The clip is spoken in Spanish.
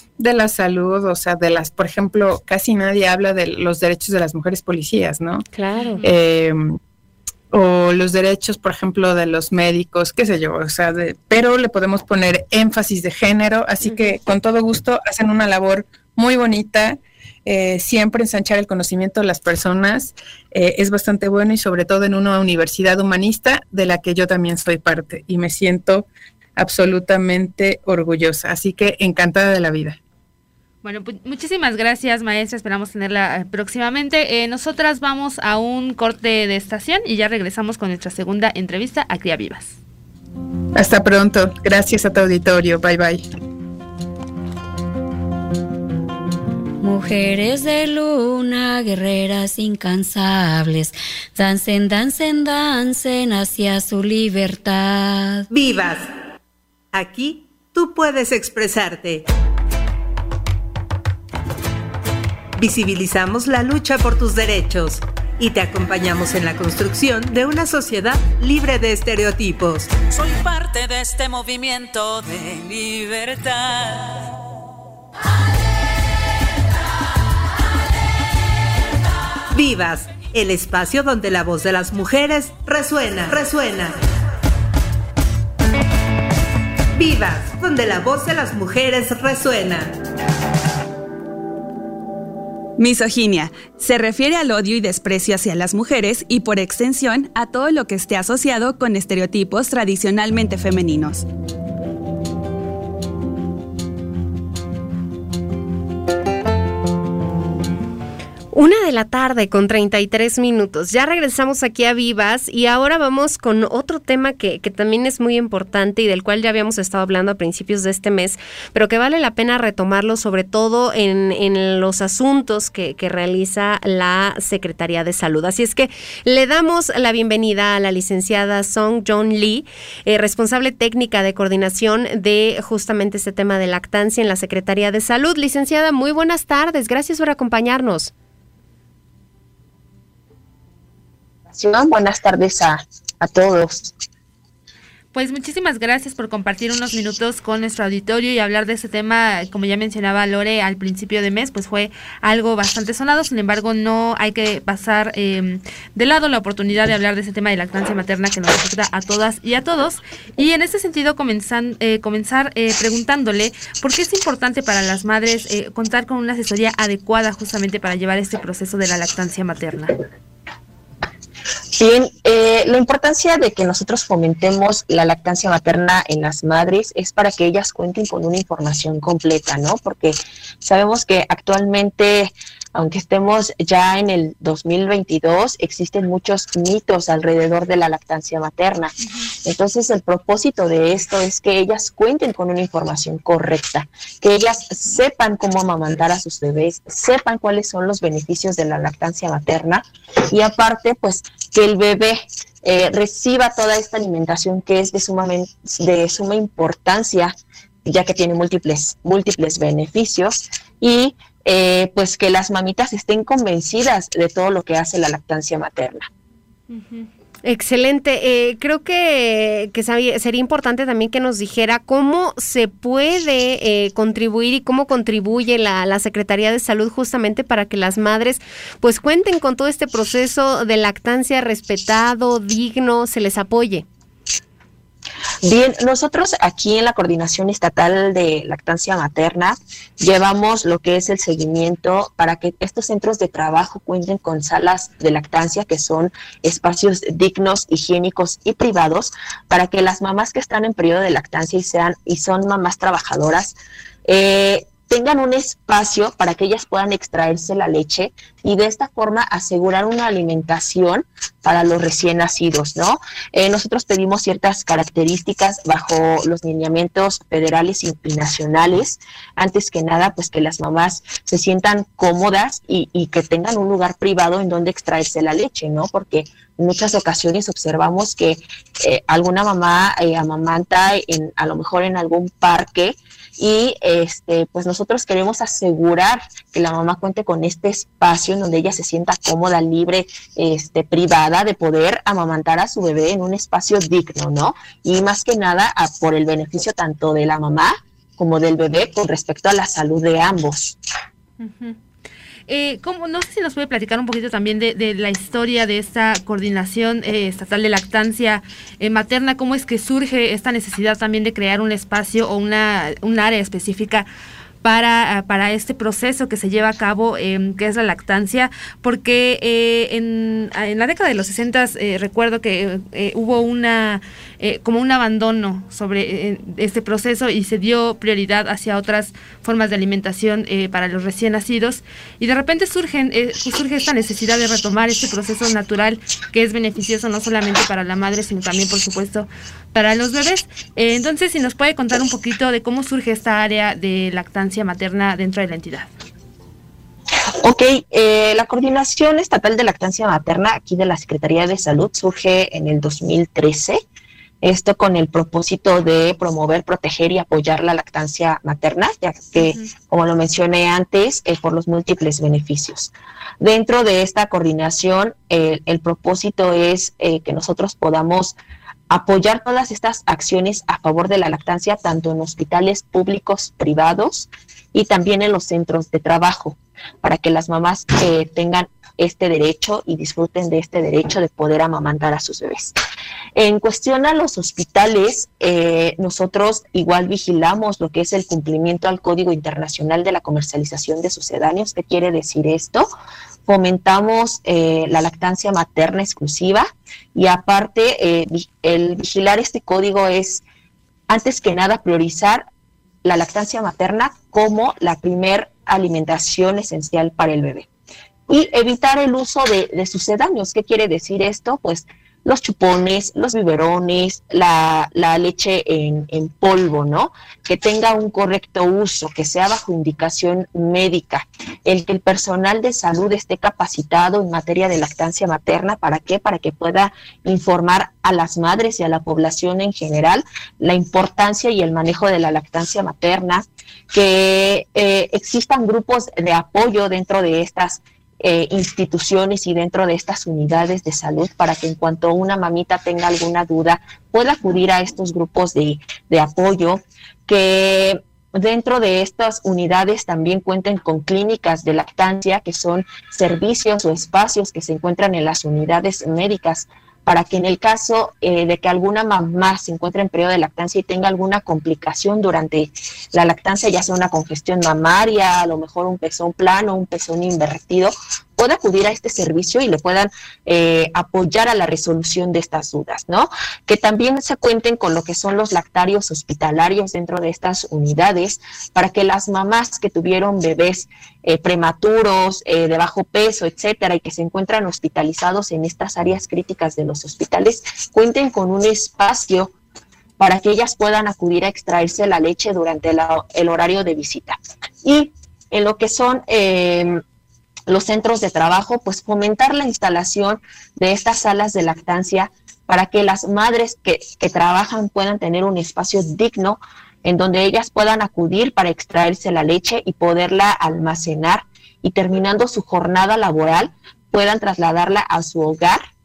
de la salud, o sea, de las, por ejemplo, casi nadie habla de los derechos de las mujeres policías, ¿no? Claro. Eh, o los derechos, por ejemplo, de los médicos, qué sé yo, o sea, pero le podemos poner énfasis de género, así que con todo gusto hacen una labor muy bonita, eh, siempre ensanchar el conocimiento de las personas eh, es bastante bueno y sobre todo en una universidad humanista de la que yo también soy parte y me siento absolutamente orgullosa, así que encantada de la vida. Bueno, pues muchísimas gracias, maestra. Esperamos tenerla eh, próximamente. Eh, nosotras vamos a un corte de estación y ya regresamos con nuestra segunda entrevista a Cría Vivas. Hasta pronto. Gracias a tu auditorio. Bye bye. Mujeres de luna, guerreras incansables, dancen, dancen, dancen hacia su libertad. ¡Vivas! Aquí tú puedes expresarte. Visibilizamos la lucha por tus derechos y te acompañamos en la construcción de una sociedad libre de estereotipos. Soy parte de este movimiento de libertad. Vivas, el espacio donde la voz de las mujeres resuena, resuena. Vivas, donde la voz de las mujeres resuena. Misoginia se refiere al odio y desprecio hacia las mujeres y por extensión a todo lo que esté asociado con estereotipos tradicionalmente femeninos. Una de la tarde con 33 minutos. Ya regresamos aquí a Vivas y ahora vamos con otro tema que, que, también es muy importante y del cual ya habíamos estado hablando a principios de este mes, pero que vale la pena retomarlo sobre todo en, en los asuntos que, que, realiza la Secretaría de Salud. Así es que le damos la bienvenida a la licenciada Song John Lee, eh, responsable técnica de coordinación de justamente este tema de lactancia en la Secretaría de Salud. Licenciada, muy buenas tardes. Gracias por acompañarnos. Buenas tardes a, a, todos. Pues muchísimas gracias por compartir unos minutos con nuestro auditorio y hablar de este tema, como ya mencionaba Lore al principio de mes, pues fue algo bastante sonado, sin embargo no hay que pasar eh, de lado la oportunidad de hablar de ese tema de lactancia materna que nos afecta a todas y a todos. Y en este sentido comenzan, eh, comenzar eh, preguntándole por qué es importante para las madres eh, contar con una asesoría adecuada justamente para llevar este proceso de la lactancia materna. Bien, eh, la importancia de que nosotros fomentemos la lactancia materna en las madres es para que ellas cuenten con una información completa, ¿no? Porque sabemos que actualmente aunque estemos ya en el 2022, existen muchos mitos alrededor de la lactancia materna. Entonces, el propósito de esto es que ellas cuenten con una información correcta, que ellas sepan cómo amamantar a sus bebés, sepan cuáles son los beneficios de la lactancia materna y aparte, pues, que el bebé eh, reciba toda esta alimentación que es de suma, de suma importancia ya que tiene múltiples, múltiples beneficios y eh, pues que las mamitas estén convencidas de todo lo que hace la lactancia materna. Excelente. Eh, creo que, que, sería importante también que nos dijera cómo se puede eh, contribuir y cómo contribuye la, la, Secretaría de Salud justamente para que las madres pues cuenten con todo este proceso de lactancia respetado, digno, se les apoye. Bien, nosotros aquí en la Coordinación Estatal de Lactancia Materna llevamos lo que es el seguimiento para que estos centros de trabajo cuenten con salas de lactancia que son espacios dignos, higiénicos y privados para que las mamás que están en periodo de lactancia y sean y son mamás trabajadoras eh, tengan un espacio para que ellas puedan extraerse la leche y de esta forma asegurar una alimentación para los recién nacidos, ¿no? Eh, nosotros pedimos ciertas características bajo los lineamientos federales y, nacionales. Antes que nada, pues que las mamás se sientan cómodas y, y que tengan un lugar privado en donde extraerse la leche, ¿no? Porque en muchas ocasiones observamos que eh, alguna mamá eh, amamanta en, a lo mejor en algún parque y este pues nosotros queremos asegurar que la mamá cuente con este espacio en donde ella se sienta cómoda, libre, este privada de poder amamantar a su bebé en un espacio digno, ¿no? Y más que nada a, por el beneficio tanto de la mamá como del bebé con respecto a la salud de ambos. Eh, ¿cómo, no sé si nos puede platicar un poquito también de, de la historia de esta coordinación eh, estatal de lactancia eh, materna, cómo es que surge esta necesidad también de crear un espacio o una, un área específica para, para este proceso que se lleva a cabo, eh, que es la lactancia, porque eh, en, en, la década de los 60 eh, recuerdo que hubo una como un abandono sobre este proceso y se dio prioridad hacia otras formas de alimentación para los recién nacidos y de repente surgen, surge esta necesidad de retomar este proceso natural que es beneficioso no solamente para la madre, sino también, por supuesto, para los bebés. entonces, si nos puede contar un poquito de cómo surge esta área de lactancia materna dentro de la entidad. Ok, eh, la Coordinación Estatal de Lactancia Materna aquí de la Secretaría de Salud surge en el 2013 esto con el propósito de promover, proteger y apoyar la lactancia materna, ya que, como lo mencioné antes, eh, por los múltiples beneficios. Dentro de esta coordinación, el propósito es eh, que nosotros podamos apoyar todas estas acciones a favor de la lactancia, tanto en hospitales públicos, privados y también en los centros de trabajo, para que las mamás eh, tengan este derecho y disfruten de este derecho de poder amamantar a sus bebés. En cuestión a los hospitales, eh, nosotros igual vigilamos lo que es el cumplimiento al Código Internacional de la Comercialización de Sucedáneos. ¿Qué quiere decir esto? Fomentamos eh, la lactancia materna exclusiva y aparte eh, el vigilar este código es, antes que nada, priorizar la lactancia materna como la primer alimentación esencial para el bebé y evitar el uso de, de sucedáneos. ¿Qué quiere decir esto? Pues los chupones, los biberones, la, leche en, en, polvo, ¿no? Que tenga un correcto uso, que sea bajo indicación médica, el que el personal de salud esté capacitado en materia de lactancia materna, ¿para qué? Para que pueda informar a las madres y a la población en general la importancia y el manejo de la lactancia materna, que eh, existan grupos de apoyo dentro de estas eh, instituciones y dentro de estas unidades de salud para que en cuanto una mamita tenga alguna duda pueda acudir a estos grupos de, de apoyo, que dentro de estas unidades también cuenten con clínicas de lactancia, que son servicios o espacios que se encuentran en las unidades médicas para que en el caso eh, de que alguna mamá se encuentre en periodo de lactancia y tenga alguna complicación durante la lactancia, ya sea una congestión mamaria, a lo mejor un pezón plano, un pezón invertido, pueda acudir a este servicio y le puedan eh, apoyar a la resolución de estas dudas, ¿no? Que también se cuenten con lo que son los lactarios hospitalarios dentro de estas unidades para que las mamás que tuvieron bebés eh, prematuros, eh, de bajo peso, etcétera, y que se encuentran hospitalizados en estas áreas críticas de los hospitales, cuenten con un espacio para que ellas puedan acudir a extraerse la leche durante el horario de visita. Y en lo que son los centros de trabajo, pues fomentar la instalación de estas salas de lactancia para que las madres que, que, trabajan puedan tener un espacio digno en donde ellas puedan acudir para extraerse la leche y poderla almacenar y terminando su jornada laboral puedan trasladarla a su hogar